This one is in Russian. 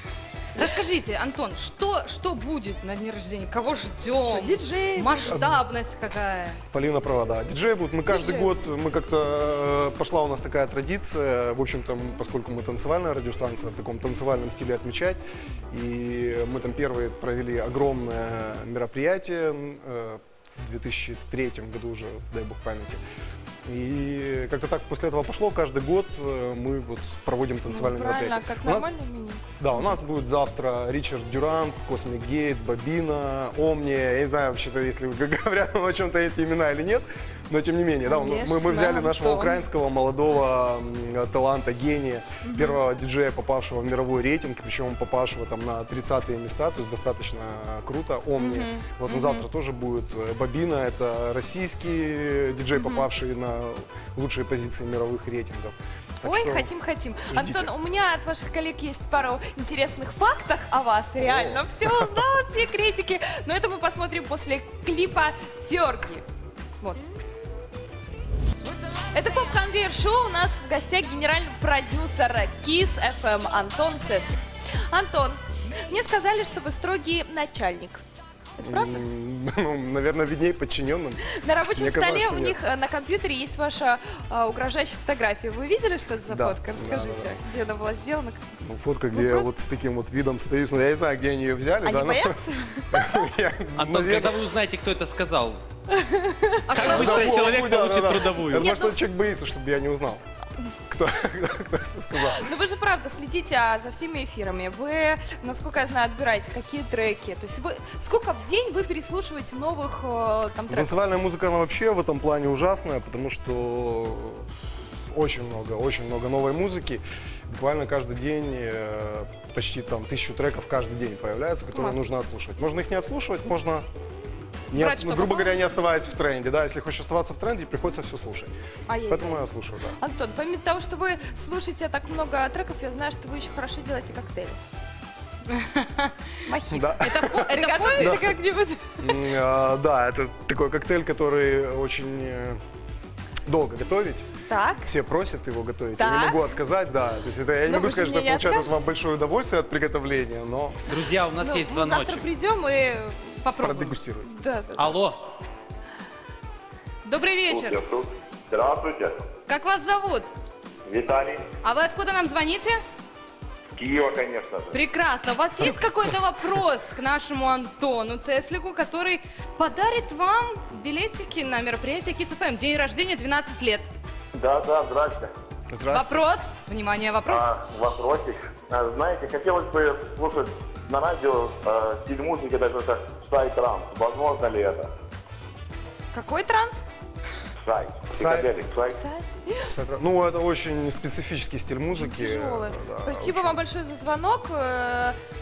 Расскажите, Антон, что, что будет на дне рождения? Кого Что, ждем? диджей. Масштабность какая? Полина права, да. Диджеи будут. Мы каждый Диджеи. год, мы как-то, э, пошла у нас такая традиция, в общем-то, поскольку мы танцевальная радиостанция, в таком танцевальном стиле отмечать. И мы там первые провели огромное мероприятие э, в 2003 году уже, дай бог памяти. И как-то так после этого пошло. Каждый год э, мы вот проводим Ну, танцевальные правильно, мероприятия. как У нас- меню. да, у нас будет завтра Ричард Дюрант, Космик Гейт, Бобина, Омния. Я не знаю вообще-то, если говорят о чем-то эти имена или нет, но тем не менее. Да, мы, мы взяли нашего Антон. украинского молодого таланта, гения, первого диджея, попавшего в мировой рейтинг, причем попавшего там на 30-е места, то есть достаточно круто. Омния. Вот он завтра тоже будет. Э, Бобина – это российский диджей, попавший на лучшие позиции мировых рейтингов. Так Ой, что- хотим, хотим. ждите. Антон, у меня от ваших коллег есть пару интересных фактов о вас. Реально, все узнала, все критики. Но это мы посмотрим после клипа Ферги. Смотрим. Это поп конвейер шоу. У нас в гостях генеральный продюсер Kiss FM Антон Цеслик. Антон, мне сказали, что вы строгий начальник. Это правда? Ну, наверное, видней подчиненным. На рабочем Мне столе у нет. них э, на компьютере есть ваша э, угрожающая фотография. Вы видели, что это за Да, фотка? да, Расскажите, да, где она была сделана? Ну, фотка, где я просто- вот с таким вот видом стою. Ну, я не знаю, где они ее взяли. Они да, но- боятся? Я, Антон, когда вы узнаете, кто это сказал, А как быстро да, человек да, получит да, да. трудовую? Я думаю, ну- человек боится, чтобы я не узнал, кто, сказал. Ну вы же правда следите а, за всеми эфирами. Вы, насколько я знаю, отбираете какие треки. То есть вы сколько в день вы переслушиваете новых э, там треков? Танцевальная музыка, она вообще в этом плане ужасная, потому что очень много, очень много новой музыки. Буквально каждый день э, почти там тысячу треков каждый день появляется, которые нужно отслушивать. Можно их не отслушивать, можно, не Брать, ну, грубо говоря, не оставаясь в тренде. Да, если хочешь оставаться в тренде, приходится все слушать. Ай-яй-яй. Поэтому я слушаю, да. Антон, помимо того, что вы слушаете так много треков, я знаю, что вы еще хорошо делаете коктейли. Мохито. Это, кофе? как-нибудь? А, Да, это такой коктейль, который очень э, долго готовить. Так. Все просят его готовить. Я Так. не могу отказать, да. То есть это, я не Но могу сказать, что я получаю от этого большое удовольствие от приготовления, но Друзья, у нас Ну, есть мы завтра звоночек. придем и... Попробуем. продегустирую. Да, да. Алло, Добрый вечер. Здравствуйте. Как вас зовут? Виталий. А вы откуда нам звоните? Киева, конечно же. Прекрасно. У вас есть какой-то вопрос к нашему Антону Цеслику, который подарит вам билетики на мероприятие Kiss FM. День рождения 12 лет. Да, да, здрасте. Здравствуйте. Вопрос. Внимание, вопрос. А, вопросик. А, знаете, хотелось бы слушать на радио э, стиль музыки, даже это шай-транс. Возможно ли это? Какой транс? Шай. Психоделик, шай. Ну, это очень специфический стиль музыки. Тяжелый. Да, Спасибо очень. вам большое за звонок.